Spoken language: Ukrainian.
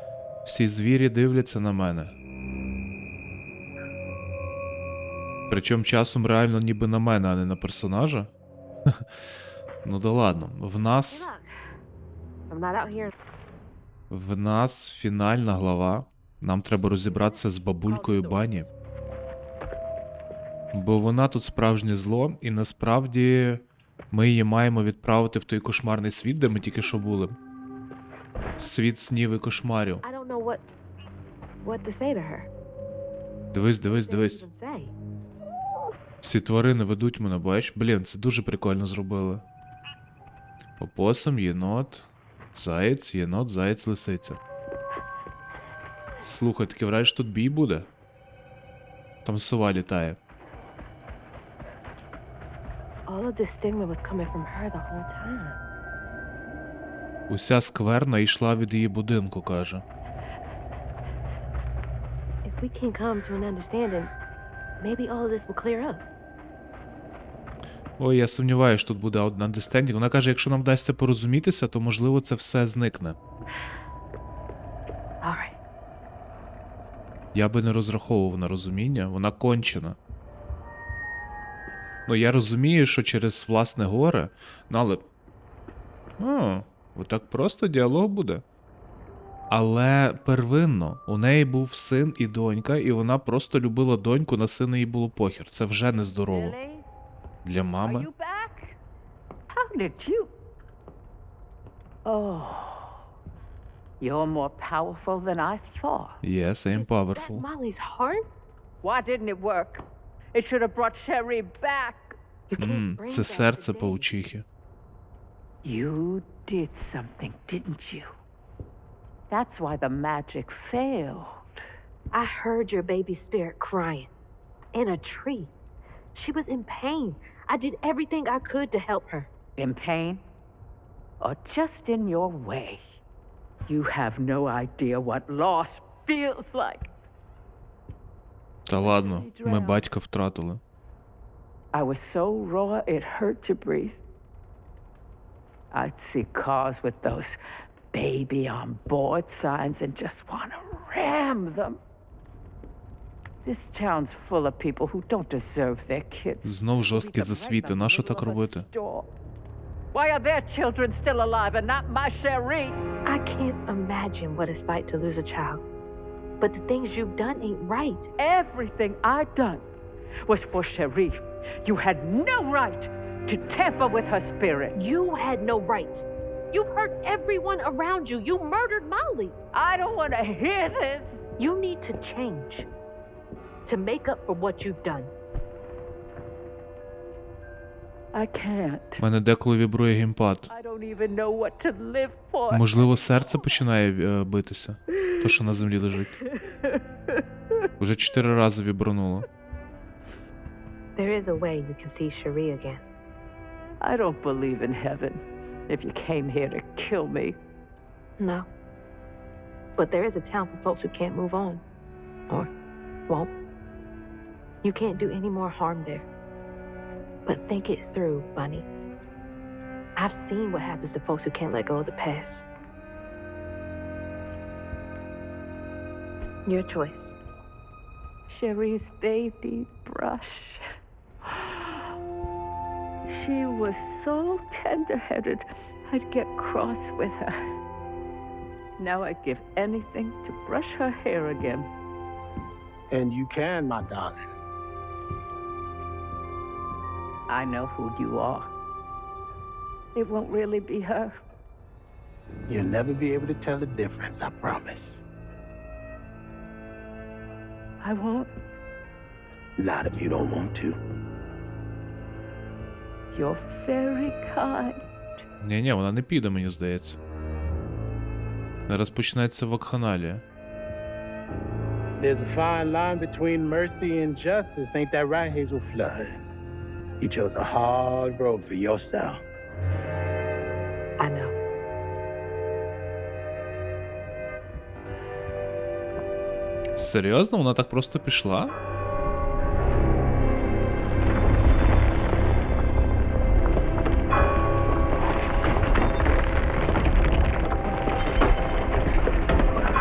Всі звірі дивляться на мене. Причому часом реально ніби на мене, а не на персонажа. ну да ладно. В нас, в нас фінальна глава. Нам треба розібратися з бабулькою Бані. Бо вона тут справжнє зло, і насправді ми її маємо відправити в той кошмарний світ, де ми тільки що були. Світ снів і кошмарів. What what to. Дивись, дивись, дивись. Всі тварини ведуть мене, бачиш? Блін, це дуже прикольно зробили. Опосум, єнот, заєць, єнот, заєць, лисиця. Слухай, таке що тут бій буде? Там сова літає. All this stigma was coming from her the whole time. Уся скверна йшла від її будинку, каже. If we can come to an understanding, maybe all this will clear up. Ой, я сумніваюся, що тут буде understanding. Вона каже, якщо нам вдасться порозумітися, то можливо це все зникне. All right. Я би не розраховував на розуміння, вона кончена. Ну, я розумію, що через власне горе, ну але. О, отак просто діалог буде. Але первинно, у неї був син і донька, і вона просто любила доньку, на сина їй було похер. Це вже нездорово. Для мами. Oh, you're more powerful than I thought. Yes, I am powerful. Molly's heart? Why didn't it work? It should have brought Sherry back. Mm, це серце паучихи. You did something, didn't you? That's why the magic failed. I heard your baby spirit crying in a tree. She was in pain. I did everything I could to help her. In pain? Or just in your way? You have no idea what loss feels like. Та ладно, ми батька втратили. I was so raw it hurt to breathe. I'd see cars with those baby on board signs and just want to ram them. This town's full of people who don't deserve their kids. Знов жорсткі засвіти. Нащо так робити? Why are their children still alive and not my Cherie? I can't imagine what it's like to lose a child. But the things you've done ain't right. Everything I done was for Cherie. You had no right to tamper with her spirit. You had no right. You've hurt everyone around you. You murdered Molly. I don't want to hear this. You need to change to make up for what you've done. I can't. У мене деколи вібрує геймпад. I don't even know what to live for. Можливо, серце починає е, битися. То, що на землі лежить. Уже чотири рази вібрануло. There is a way you can see Cherie again. I don't believe in heaven if you came here to kill me. No. But there is a town for folks who can't move on. Or won't. You can't do any more harm there. But think it through, Bunny. I've seen what happens to folks who can't let go of the past. Your choice. Cherie's baby brush. She was so tender headed, I'd get cross with her. Now I'd give anything to brush her hair again. And you can, my darling. I know who you are. It won't really be her. You'll never be able to tell the difference, I promise. I won't. Not if you don't want to. You're very kind. Ні, ні, вона не піде, мені здається. Зараз починається вакханалія. There's a fine line between mercy and justice, ain't that right, Hazel Flood? You chose a hard road for yourself. I know. Серйозно, вона так просто пішла?